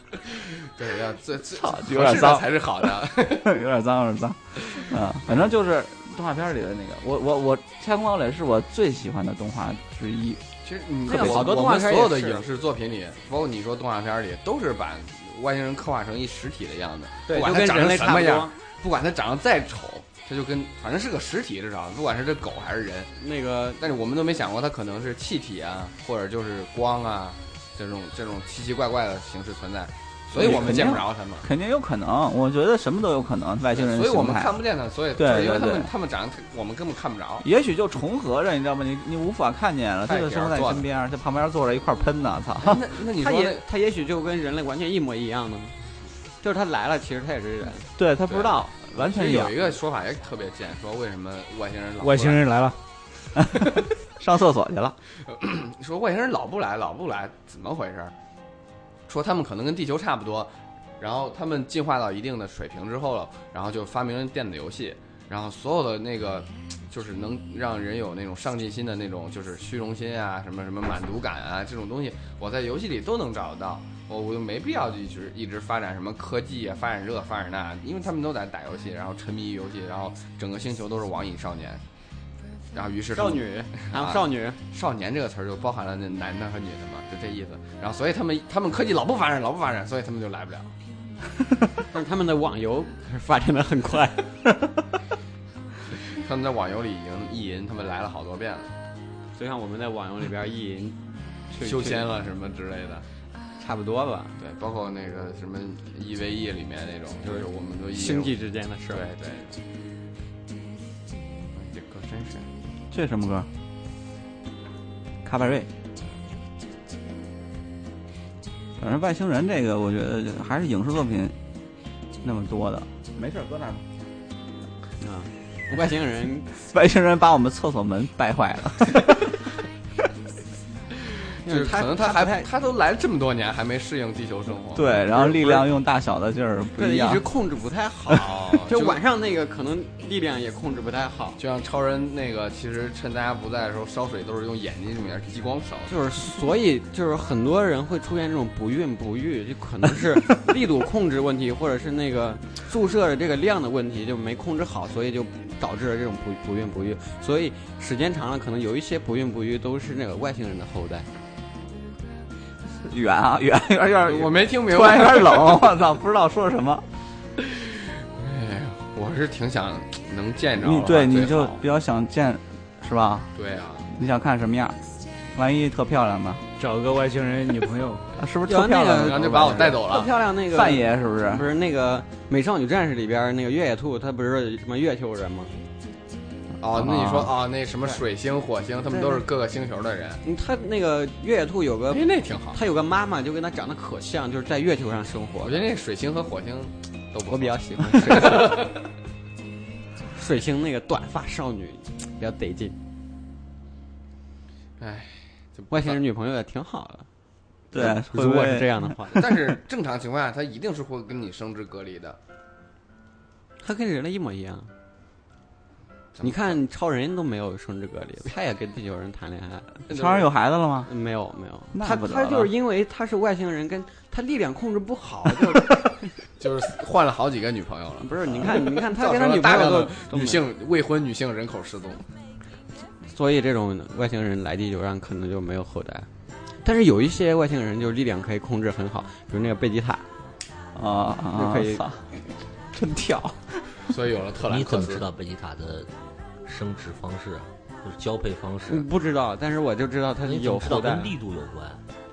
对，要最最操有合点适脏的才是好的。有点脏，有点脏，啊、反正就是动画片里的那个，我我我《太空堡垒》是我最喜欢的动画之一，其实你特看别我好多我动画们所片也有的是影视作品里，包括你说动画片里，都是把外星人刻画成一实体的样子，不管就它跟长人成类什差么不样多。。不管它长得再丑，它就跟反正是个实体，至少不管是这狗还是人，那个但是我们都没想过它可能是气体啊，或者就是光啊这种这种奇奇怪怪的形式存在，所以我们见不着它们。肯定有可能，我觉得什么都有可能，外星人所以我们形态看不见它，所以对就是因为对它们对它们长得我们根本看不着。也许就重合着，你知道吗？你你无法看见了，他太就屌生活在你做的身边，在旁边坐着一块儿喷呢，操！ 那那你他说那也他也许就跟人类完全一模一样的呢，就是他来了，其实他也是人。对他不知道，完其全实一样有一个说法也特别贱，说为什么外星人老不来外星人来了，上厕所去了。说外星人老不来老不来，怎么回事儿？说他们可能跟地球差不多，然后他们进化到一定的水平之后了，然后就发明了电子游戏，然后所有的那个就是能让人有那种上进心的那种，就是虚荣心啊，什么什么满足感啊这种东西，我在游戏里都能找得到。我我就没必要一直一直发展什么科技啊，发展这发展那，因为他们都在打游戏，然后沉迷于游戏，然后整个星球都是网瘾少年，然后于是他少们女，然啊后少女，少年这个词儿就包含了那男的和女的嘛，就这意思。然后所以他们他们科技老不发展，老不发展，所以他们就来不了。但是他们的网游发展的很快。他们在网游里已经意淫，他们来了好多遍了，就像我们在网游里边意淫，去修仙，了什么之类的。去差不多吧，对，包括那个什么 EVE 里面那种，就是我们都意淫星际之间的事对儿。对。这歌真是这什么歌？卡巴瑞。反正外星人这个，我觉得还是影视作品那么多的。没事，搁那儿吧。啊，外星人 外星人把我们厕所门败坏了。就是他可能他还不太他都来了这么多年还没适应地球生活，对，然后力量用大小的劲儿不对一一样直。控制不太 好，哦，就晚上那个可能力量也控制不太好，就像超人那个，其实趁大家不在的时候烧水都是用眼睛里面激光烧的，就是所以就是很多人会出现这种不孕不育，就可能 是力度控制问题，或者是那个注射的这个量的问题就没控制好，所以就导致了这种不不孕不育。所以时间长了，可能有一些不孕不育都是那个外星人的后代。远啊，远有哎点有点，我没听明突然有白，点冷，我操，不知道说什么。我是挺想能见着的你话对你最就好比较想见，是吧？对啊，你想看什么样？万一特漂亮呢？找个外星人女朋友，啊是不是有特啊漂亮那呢？个然后就把我带走特了。 漂亮那个范爷是不是？不是那个《美少女战士》里边那个越野兔，它不是什么月球人吗？哦，那你说啊啊，那什么水星、火星，他们都是各个星球的人，嗯它那个越野兔有个哎，那挺好。它有个妈妈，就跟它长得可像，就是在月球上生我活觉。得那水星和火星都不我比较错喜 欢水星，水星那个短发少女比较得劲，哎就不外星人女朋友也挺好的。对，会如不果会是这样的话， 但是正常情况下，他一定是会跟你生殖隔离的。它跟人类一模一样。怎么你看超人都没有生殖隔离，他也跟地球人谈恋爱，嗯超人有孩子了吗？没有没有，那他不得他就了是因为他是外星人，跟他力量控制不好， 就，就是换了好几个女朋友了不是你看你看他造跟成他了女大朋量友的都都没女有，性未婚女性人口失踪。所以这种外星人来地球上可能就没有后代。但是有一些外星人就是力量可以控制很好，比如那个贝吉塔，啊啊！就可以操 真 跳，所以有了特兰你克怎么斯知。道贝吉塔的生殖方式啊？就是交配方式嗯，不知道，但是我就知道他那是你有怎么知后道代跟。力度有关？